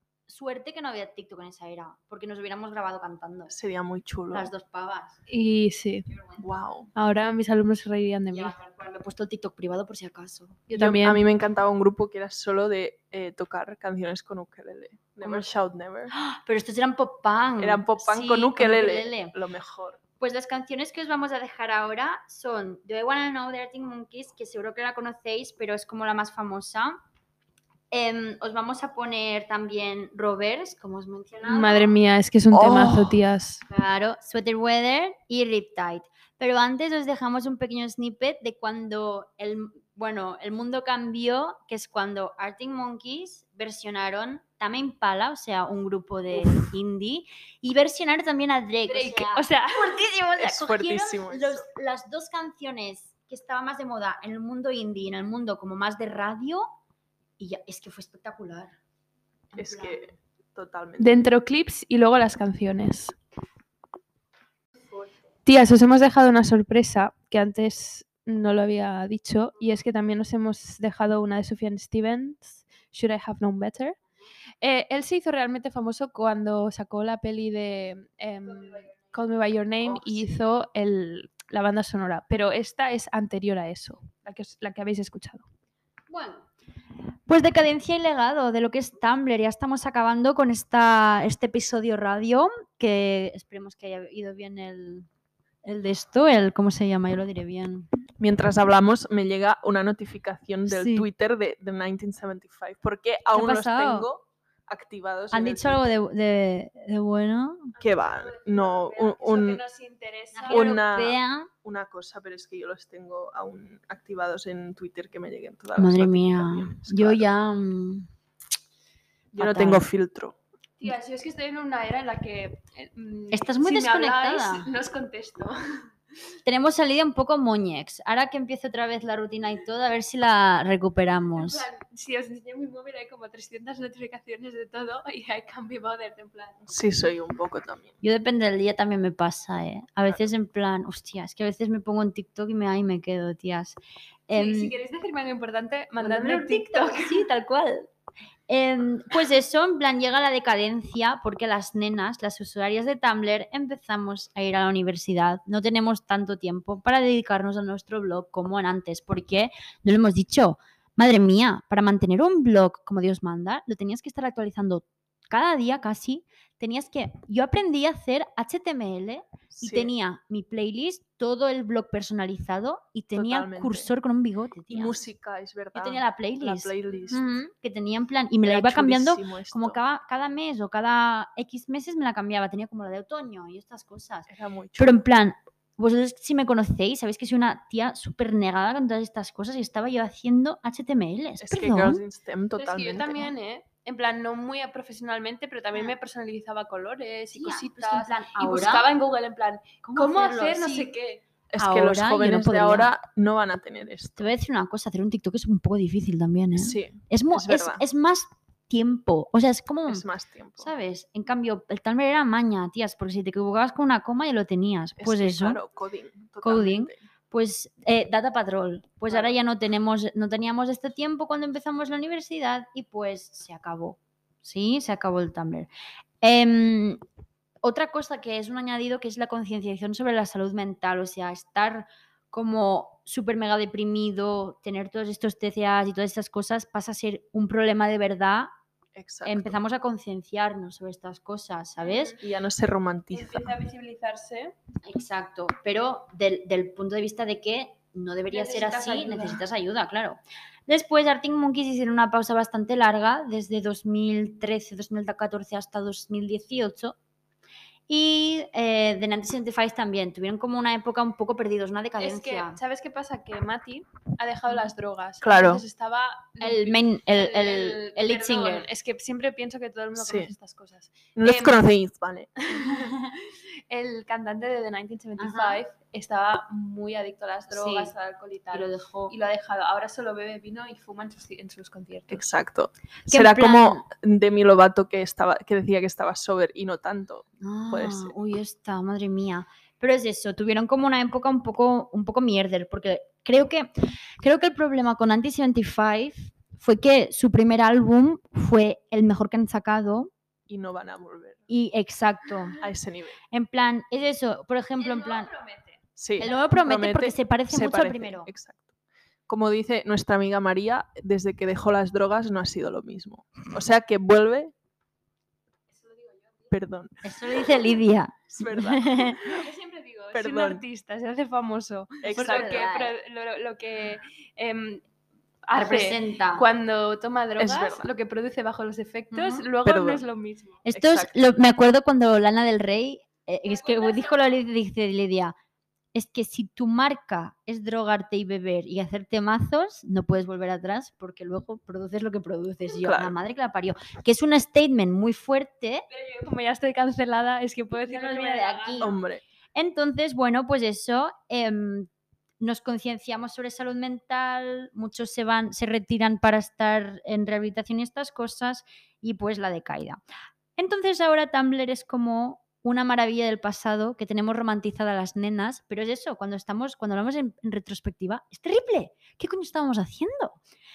suerte que no había TikTok en esa era, porque nos hubiéramos grabado cantando. Sería muy chulo. Las dos pavas. Y sí, Qué vergüenza. Wow. ahora mis alumnos se reirían de mí. Ya, tal cual, Me he puesto el TikTok privado por si acaso. Yo también. a mí me encantaba un grupo que era solo de eh, tocar canciones con ukelele. ¿Cómo? Never Shout Never. Pero estos eran pop punk. Eran pop punk Sí, con ukelele. Lo mejor. Pues las canciones que os vamos a dejar ahora son Do I Wanna Know de Arctic Monkeys, que seguro que la conocéis, pero es como la más famosa. Em, os vamos a poner también Roberts, como os mencionaba. Madre mía, es que es un Oh. temazo, tías. Claro, Sweater Weather y Riptide. Pero antes os dejamos un pequeño snippet de cuando el Bueno, el mundo cambió, que es cuando Arctic Monkeys versionaron Tame Impala, o sea, un grupo de indie, y versionaron también a Drake. Drake, o o sea, sea, fuertísimo. o sea, Es cogieron fuertísimo los- eso. las dos canciones que estaban más de moda en el mundo indie, en el mundo como más de radio, y ya, es que fue espectacular. En Es plan, que totalmente. dentro clips y luego las canciones. Tías, os hemos dejado una sorpresa que antes no lo había dicho y es que también nos hemos dejado una de Sufjan Stevens, Should I Have Known Better. Eh, él se hizo realmente famoso cuando sacó la peli de em, Call Me By Your Name Oh, y sí. hizo el- la banda sonora, pero esta es anterior a eso, la que, os- la que habéis escuchado. Bueno. Pues decadencia y legado de lo que es Tumblr. Ya estamos acabando con esta, este episodio radio, que esperemos que haya ido bien el, el de esto, el cómo se llama, yo lo diré bien. Mientras hablamos, me llega una notificación del Sí. Twitter de, de 1975, porque aún los pasado? tengo activados. ¿Han en el dicho algo de, de- de bueno? Twitter. Que va, no, un- un- Una- Europea. una cosa, pero es que yo los tengo aún activados en Twitter que me lleguen todas las Madre mía, notificaciones, yo claro. ya... mm, Yo no fatal. tengo filtro. Tías, yo es que estoy en una era en la que... eh, mm, Estás muy si me habláis, desconectada. no os contesto. Tenemos salida un poco moñex. Ahora que empiece otra vez la rutina y todo, a ver si la En recuperamos. plan, si os enseño mi móvil hay como 300 notificaciones de todo y I can be bothered, en plan. Sí, soy un poco también. Yo depende del día también me pasa, ¿eh? A veces en plan, hostia, es que a veces me pongo en TikTok y me, ahí me quedo, tías. Sí, Em, si queréis decirme algo importante, mandadme mandadme un TikTok. Sí, tal cual. Em, pues eso, en plan, llega la decadencia porque las nenas, las usuarias de Tumblr, empezamos a ir a la universidad. No tenemos tanto tiempo para dedicarnos a nuestro blog como en antes, porque no lo hemos dicho. Madre mía, para mantener un blog como Dios manda, lo tenías que estar actualizando cada día casi. Tenías que. Yo aprendí a hacer HTML y sí. tenía mi playlist, todo el blog personalizado y tenía Totalmente. el cursor con un bigote. Y tía. música, es verdad. Yo tenía la Ah, La playlist. playlist. Ujú, que tenía en plan. Y me la Era iba cambiando chulísimo esto. como cada, cada mes o cada X meses me la cambiaba. Tenía como la de otoño y estas cosas. Era muy Pero chulo. en plan, vosotros si me conocéis, sabéis que soy una tía súper negada con todas estas cosas y estaba yo haciendo HTML. Es que Girls Perdón. in STEM totalmente. yo también, ¿eh? En plan, no muy profesionalmente, pero también Ah. me personalizaba colores y Tía, pues que en cositas. plan, y ahora, buscaba en Google, en plan, ¿cómo hacerlo? hacer no Sí. sé qué? Es que los Ahora yo no jóvenes de podría. ahora no van a tener Te esto. voy a decir una cosa, hacer un TikTok es un poco difícil también, ¿eh? Sí, es, mo- es es, verdad. es más tiempo. O sea, es como... es más tiempo. Mm. ¿Sabes? En cambio, el Tumblr era maña, tías, porque si te equivocabas con una coma ya lo tenías. Es Pues que, eso. Claro, coding. Coding. totalmente. Pues eh, Data Patrol. Pues ahora Claro. ya no tenemos, no teníamos este tiempo cuando empezamos la universidad y pues se acabó. Sí, se acabó el Tumblr. Em, otra cosa que es un añadido que es la concienciación sobre la salud mental, o sea, estar como súper mega deprimido, tener todos estos TCAs y todas estas cosas pasa a ser un problema de verdad. Exacto. Empezamos a concienciarnos sobre estas cosas, ¿sabes? Y ya no se romantiza. Em- Empieza a visibilizarse. Exacto, pero del, del punto de vista de que no debería Necesitas ser así, ayuda. necesitas ayuda, claro. Después, Arctic Monkeys hicieron una pausa bastante larga, desde 2013-2014 hasta 2018. Y eh, The 1975 también, tuvieron como una época un poco perdidos, una Es que, decadencia. ¿sabes qué pasa? Que Mati ha dejado las drogas. Claro. Entonces estaba... El main, el, el, el lead perdón, singer. Es que siempre pienso que todo el mundo Sí. conoce estas cosas. No los Em, conocéis, ¿vale? el cantante de The 1975 estaba muy adicto a las drogas, Sí. al alcohol y Y lo tal. dejó. Y lo ha dejado. Ahora solo bebe vino y fuma en sus, en sus conciertos. Exacto. Que en Será plan- como Demi Lovato que, estaba, que decía que estaba sober y no tanto. puede Ah, ser. Uy, esta, madre mía. Pero es eso, tuvieron como una época un poco, un poco mierder, porque creo que, creo que el problema con Anti-75 fue que su primer álbum fue el mejor que han sacado Y no van a volver y exacto. a ese nivel. En plan, es eso, por ejemplo, en plan, Sí. el nuevo promete, porque se parece se mucho parece, al primero. Exacto. Como dice nuestra amiga María, desde que dejó las drogas no ha sido lo mismo. O sea que vuelve. Perdón, Eso lo dice Lidia. es verdad. Yo siempre digo, es un Perdón. artista, se hace famoso. Por lo Exacto. que, verdad, pro- lo, lo que em, hace Representa. cuando toma drogas, verdad. lo que produce bajo los efectos, Ujú. luego no Perdón. es lo mismo. Esto es Exacto. lo- me acuerdo cuando Lana del Rey, eh, ¿Te es que acuerdas? dijo la Lidia, dice Lidia, es que si tu marca es drogarte y beber y hacerte mazos, no puedes volver atrás porque luego produces lo que produces. Y Yo, Claro. la madre que la parió. Que es un statement muy fuerte. Pero yo, como ya estoy cancelada, es que puedo decir Ya nos lo que viene me de da la aquí. gana. Hombre, Entonces, bueno, pues eso, em, nos concienciamos sobre salud mental, muchos se van, se retiran para estar en rehabilitación y estas cosas, y pues la decaída. Entonces ahora Tumblr es como una maravilla del pasado que tenemos romantizada a las nenas, pero es eso, cuando estamos, cuando hablamos en, en retrospectiva, es terrible. ¿Qué coño estábamos haciendo?